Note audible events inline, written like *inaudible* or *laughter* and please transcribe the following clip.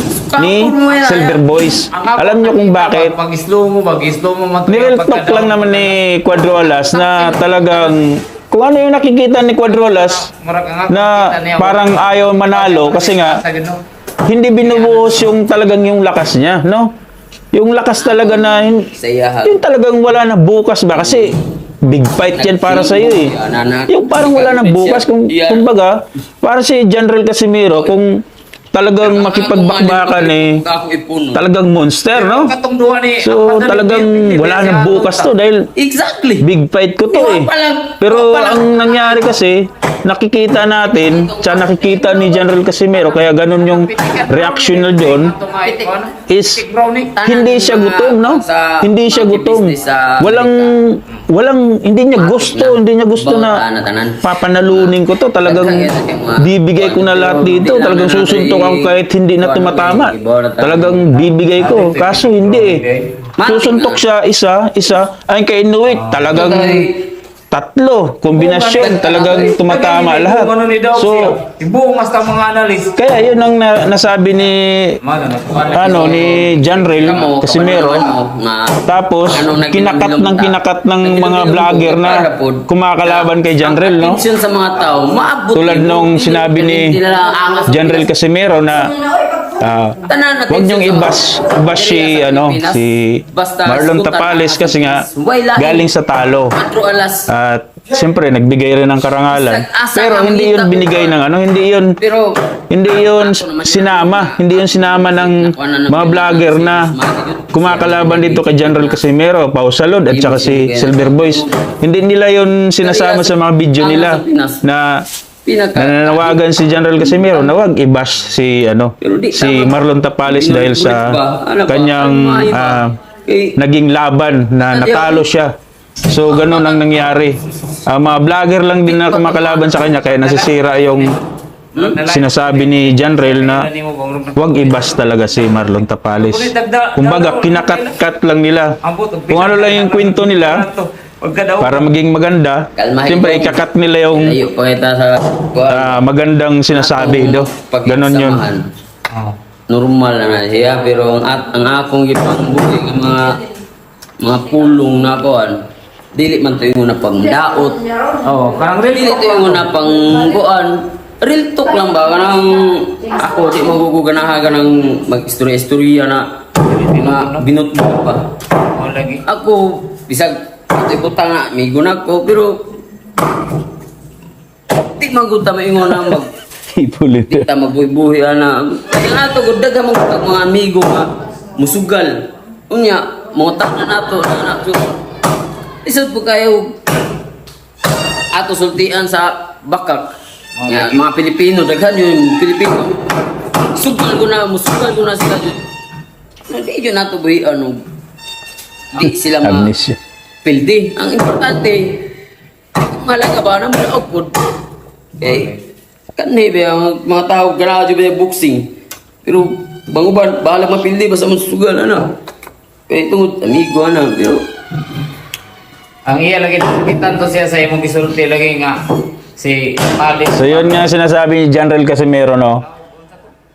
ni Silver Boys. Alam niyo kung bakit? Pag slow mo, pag slow mo Nirel talk lang naman ni Quadrolas na talagang kung ano yung nakikita ni Quadrolas na parang ayaw manalo kasi nga hindi binubuhos yung talagang yung lakas niya, no? Yung lakas talaga na yung talagang wala na bukas ba kasi big fight yan para sa iyo eh. Yung parang wala na bukas kung kumbaga para si General Casimiro kung talagang makipagbakbakan eh talagang monster, no? So talagang wala na bukas to dahil Exactly. big fight ko to eh. Pero ang nangyari kasi, nakikita natin, sa nakikita ni General Casimiro, kaya ganun yung reaction na doon, is hindi siya gutom, no? Hindi siya gutom. Walang, walang, hindi niya gusto, hindi niya gusto na papanalunin ko to. Talagang bibigay ko na lahat dito. Talagang susuntok ako kahit hindi na tumatama. Talagang bibigay ko. Kaso hindi eh. Susuntok siya isa, isa. Ay kay Inuit, talagang tatlo, kombinasyon, talagang tumatama lahat. Ano So? Ibuong mas mga analis. kaya yun ang na- nasabi ni ano ni John Rail Casimero. Tapos nag- kinakat ng kinakat ng mga vlogger na kumakalaban kay John Rail, no? Sa mga tao, maabot. Tulad nung sinabi ni John Rail. Casimero na ah, Tanan natin Huwag niyong sa- ibas, ibas si, ano, si Basta Marlon sugutan Tapales na- kasi nga Way lahi. galing sa talo. Alas. At siyempre nagbigay rin ng karangalan. Asa Pero kami hindi yun binigay ng ano, hindi yun Pero, hindi yun sinama, hindi yun sinama ng mga vlogger na kumakalaban dito kay General Casimero, Pau Salud at saka si Silver Boys. Hindi nila yun sinasama sa mga video nila na pinaka... nananawagan si General Casimero na wag i-bash si ano Pero di si tama. Marlon Tapales dahil sa Ano ba? kanyang Ano ba? ah, Eh, naging laban na natalo siya. So ganun ang nangyari. Ang mga vlogger lang din na kumakalaban sa kanya kaya nasisira yung sinasabi ni Rail na wag i-bash talaga si Marlon Tapales. Kumbaga kinakat-kat lang nila. Kung ano lang yung kwento nila para maging maganda, Kalmahin siyempre mo. ikakat nila yung Layo pa kita sa... ah, magandang sinasabi do. Ganon yun. Normal na siya, pero ang, at, ang akong ipangbuhi ng mga mga pulong na kuan, dili man to yung na pangdaot, Oh, karang dili real to yung na pang kuan, real talk lang ba kanang ako di maguguganahan ka ng mag-istorya-istorya na mga binutbut pa. Ako, bisag ito iputang nga, may guna ko, pero di magunta maingon na mag *laughs* Ipulit. di ta magbuhi-buhi ana. Kaya nga to gud daga mga mga amigo nga musugal. Unya, mga tak na nato na nato. Isod po kayo ato sultian sa bakak. Nga, mga Pilipino, daghan yun, Pilipino. Sugal ko na, musugal ko na sila. Hindi yun nato buhi ano. Di sila ma Amnesia. Pildi. Ang importante, malaga ba na mga output? Eh, kanhi ba mga tao dyan ba boxing? Pero, banguban, bahala mapildi, basta masugal, ano? Kaya tungod, amigo, ano? Pero, Ang iya lagi kitan to siya sa imong gisulti lagi nga si Palis. So yun nga sinasabi ni General Casimero, no?